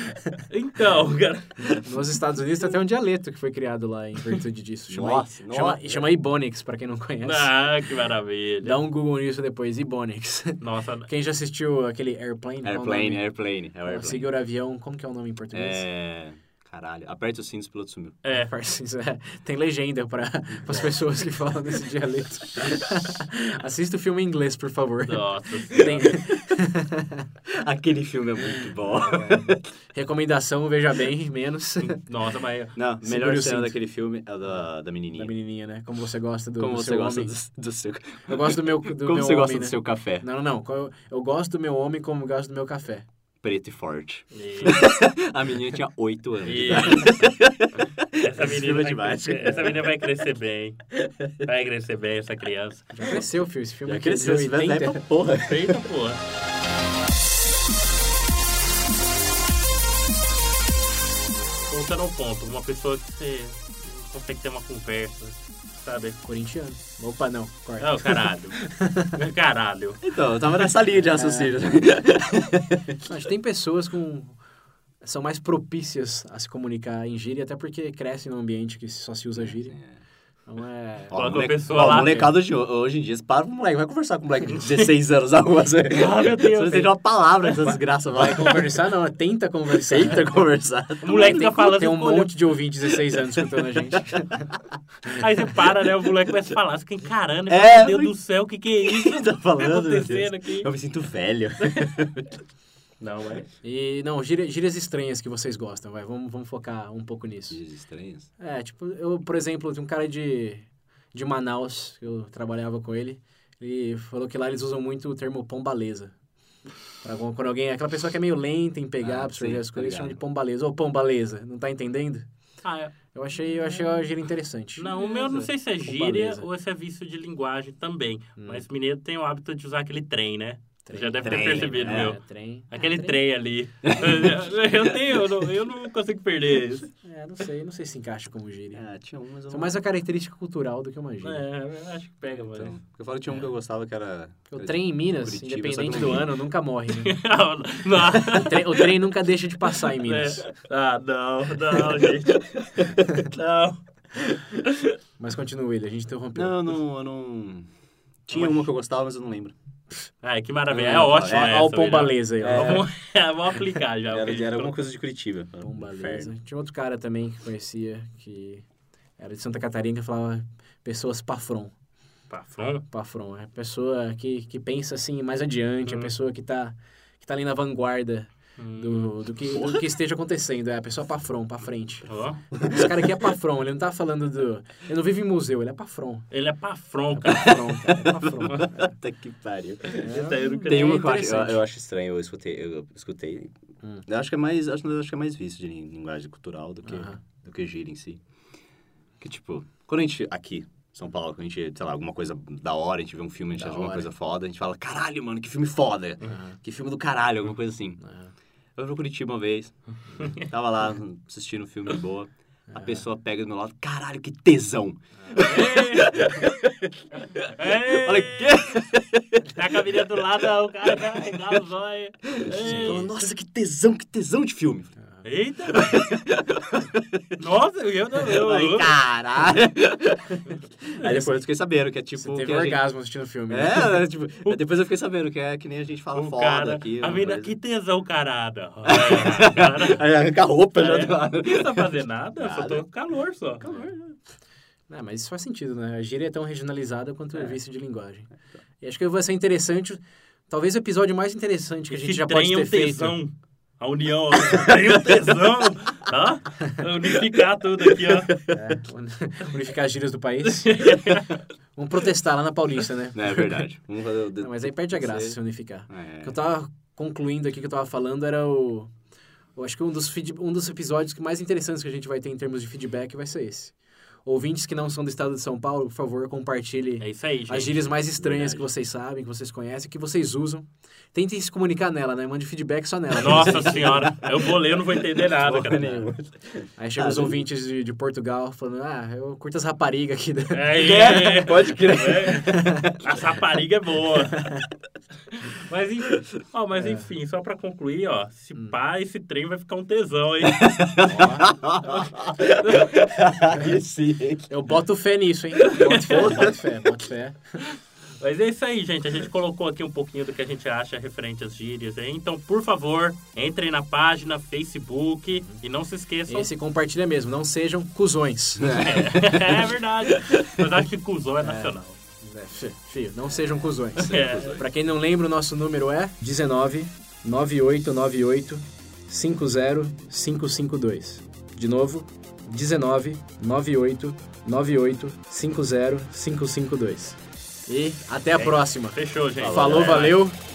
então, cara... Nos Estados Unidos tem até um dialeto que foi criado lá em virtude disso. Chama, Nossa, chama, nossa. chama Ibonics, pra quem não conhece. Ah, que maravilha. Dá um Google nisso depois, Ibonics. Nossa, Quem já assistiu aquele Airplane? Qual é o Airplane, nome? airplane. É o airplane. Segura avião, como que é o nome em português? É. Caralho. Aperta o cinto, o piloto sumiu. é. Parsons, é. Tem legenda para as pessoas que falam desse dialeto. Assista o filme em inglês, por favor. Nossa Tem- Aquele filme é muito bom. é. Recomendação, veja bem, menos. Senhora. Nossa, mas... Não, Segura melhor o cena cinto. daquele filme é o da, da menininha. Da menininha, né? Como você gosta do, Como do você seu gosta homem. do, do seu... Eu gosto do meu do Como meu você homem, gosta né? do seu café? Não, não, não. Eu, eu gosto do meu homem como eu gosto do meu café. Preto e forte. Isso, A menina tinha 8 anos. de idade. isso. Essa menina, Cima vai de baixo. crescer, essa menina vai crescer bem. Vai crescer bem, essa criança. Já cresceu, filho. Esse filme Já aqui é cresceu, de esse velho 80. é pra porra. Eita, porra. Voltando ao ponto, uma pessoa que você não consegue ter uma conversa, sabe? Corintiano. Opa, não. Corta. Ah, o caralho. caralho. Então, eu tava nessa linha de raciocínio. Mas tem pessoas com... São mais propícias a se comunicar em gíria, até porque crescem num ambiente que só se usa gíria. Então é... Coloca Ó, uma o moleque, pessoa ó, o lá. molecado de ho- hoje em dia, você para pro moleque, vai conversar com um moleque de 16 anos na rua. Você, Ah, meu Deus, você não entende velho. uma palavra dessa desgraça, vai. Conversar não, é tenta conversar. Tenta conversar. O moleque tem, tá falando tem um com o olho- monte de ouvinte de 16 anos escutando a gente. Aí você para, né? O moleque começa a falar, você fica encarando. É, É, meu Deus mas- do céu, o que, que é isso? Tá Tá falando, meu acontecendo Deus. aqui. Eu me sinto velho. Não, é. mas. E, não, gíria- gírias estranhas que vocês gostam, vai. Vamos, vamos focar um pouco nisso. Dias estranhos. É, tipo, eu, por exemplo, tem um cara de, de Manaus, que eu trabalhava com ele, ele falou que lá eles usam muito o termo pombaleza. Pra algum- quando alguém, aquela pessoa que é meio lenta em pegar, Ah, absorver sim, as tá coisas, ligado. chama de pombaleza. Ô, pombaleza, não tá entendendo? Ah, é. Eu achei, eu achei a gíria interessante. Não, o meu eu não sei se é Beleza. gíria Obaleza. ou se é vício de linguagem também. Hum. Mas mineiro tem o hábito de usar aquele trem, né? Trem. Já deve ter Trem, percebido, né? meu. É, trem. Aquele Ah, trem ali. Eu tenho, eu não, eu não consigo perder isso. É, não sei, não sei se encaixa como gíria. Ah, tinha um, mas eu Isso é não- mais uma característica cultural do que uma gíria. É, eu acho que pega, mano. Então, porque eu falo que tinha um que eu gostava que era... Porque O trem em Minas, Curitiba, independente sabe do como é? ano, nunca morre, né? Não, não. O trem, o trem nunca deixa de passar em Minas. É. Ah, não, não, gente. Não. Mas continua ele, a gente interrompeu. Não, eu não, eu não... Tinha uma que eu gostava, mas eu não lembro. Ai, que maravilha. É, É ótimo Olha essa, o pombaleza aí, ó. William. Vamos, é, vamos aplicar já. o que a É, Era, gente era alguma colocou. coisa de Curitiba. Era um Pombaleza. inferno. Tinha outro cara também que conhecia que Era de Santa Catarina que falava pessoas pafron. Pafron? Pafron, é a pessoa que, que pensa assim mais adiante, a Uhum. Hum. pessoa que tá, que tá ali na vanguarda do, do, que, do que esteja acontecendo. É a pessoa pafron, pra frente. Ó. Esse cara aqui é pafron, ele não tá falando do. Ele não vive em museu, ele é pafron. Ele é pafron, cara. Pafron, cara, é pafron. Puta que pariu. É Tá, eu nunca- Tem uma que eu acho, eu, interessante. eu acho estranho, eu escutei. Eu escutei. Hum. Eu acho que é mais. Acho, eu acho que é mais vício de lin- linguagem cultural do que, Aham. do que gíria em si. Que tipo, quando a gente. Aqui, São Paulo, quando a gente, sei lá, alguma coisa da hora, Hum. a gente vê um filme, a Da gente acha alguma hora. coisa foda, a gente fala, caralho, mano, que filme foda! Ah, Que filme do caralho, alguma coisa assim. Eu fui pra Curitiba uma vez, tava lá assistindo um filme de boa. A pessoa pega do meu lado, caralho, que tesão! Ei, Olha, que? tá a cabelinha do lado, o cara vai arregar o zóio. Fala, Nossa, que tesão, que tesão de filme! Eita! Nossa, eu não. Eu, Ai, caralho! Aí depois eu fiquei sabendo que é tipo. Você teve que a gente- orgasmo assistindo o filme. né? É, tipo, aí depois eu fiquei sabendo que é que nem a gente fala o foda Um cara, tá aqui. a uma vida, coisa. que tesão, carada. Olha, cara, Aí arranca a roupa já É. do lado. não precisa fazer nada, eu só tô Nada. com calor só. Calor, É, mas isso faz sentido, né? A gíria é tão regionalizada quanto o vício de linguagem. E acho que vai ser interessante, talvez o episódio mais interessante que a gente já pode ter feito. é um tesão. A união, tem um tesão, tá? Unificar tudo aqui, ó. É, un- unificar as gírias do país. Vamos protestar lá na Paulista, né? Não, é verdade. Vamos fazer o. Não, mas aí perde a graça se unificar. O É. que eu tava concluindo aqui, o que eu tava falando era o... Eu acho que um dos, feed- um dos episódios que mais interessantes que a gente vai ter em termos de feedback vai ser esse. Ouvintes que não são do estado de São Paulo, por favor, compartilhe É isso aí, gente. As gírias mais estranhas verdade. que vocês sabem, que vocês conhecem, que vocês usam. Tentem se comunicar nela, né? Mande feedback só nela. Nossa senhora, eu vou ler, eu não vou entender nada, cara. Aí chegam os ouvintes de, de Portugal falando, ah, eu curto as raparigas aqui. né?" da-" É, é, Pode crer. É. A sapariga é boa. Mas enfim, ó, mas enfim, só pra concluir, ó, se pá, esse trem vai ficar um tesão, hein? Aí sim. Eu boto fé nisso, hein? Boto fé, boto fé, boto fé. Mas é isso aí, gente. A gente colocou aqui um pouquinho do que a gente acha referente às gírias, hein? Então, por favor, entrem na página, Facebook e não se esqueçam. Esse compartilha mesmo, não sejam cuzões. é verdade. Mas acho que cuzão é nacional. É, fi- Fio, não sejam cuzões. É. Pra quem não lembra, o nosso número é 19 9898 50552. De novo, 19 98 98 50552. E até a próxima. Fechou, gente. Falou, É, valeu.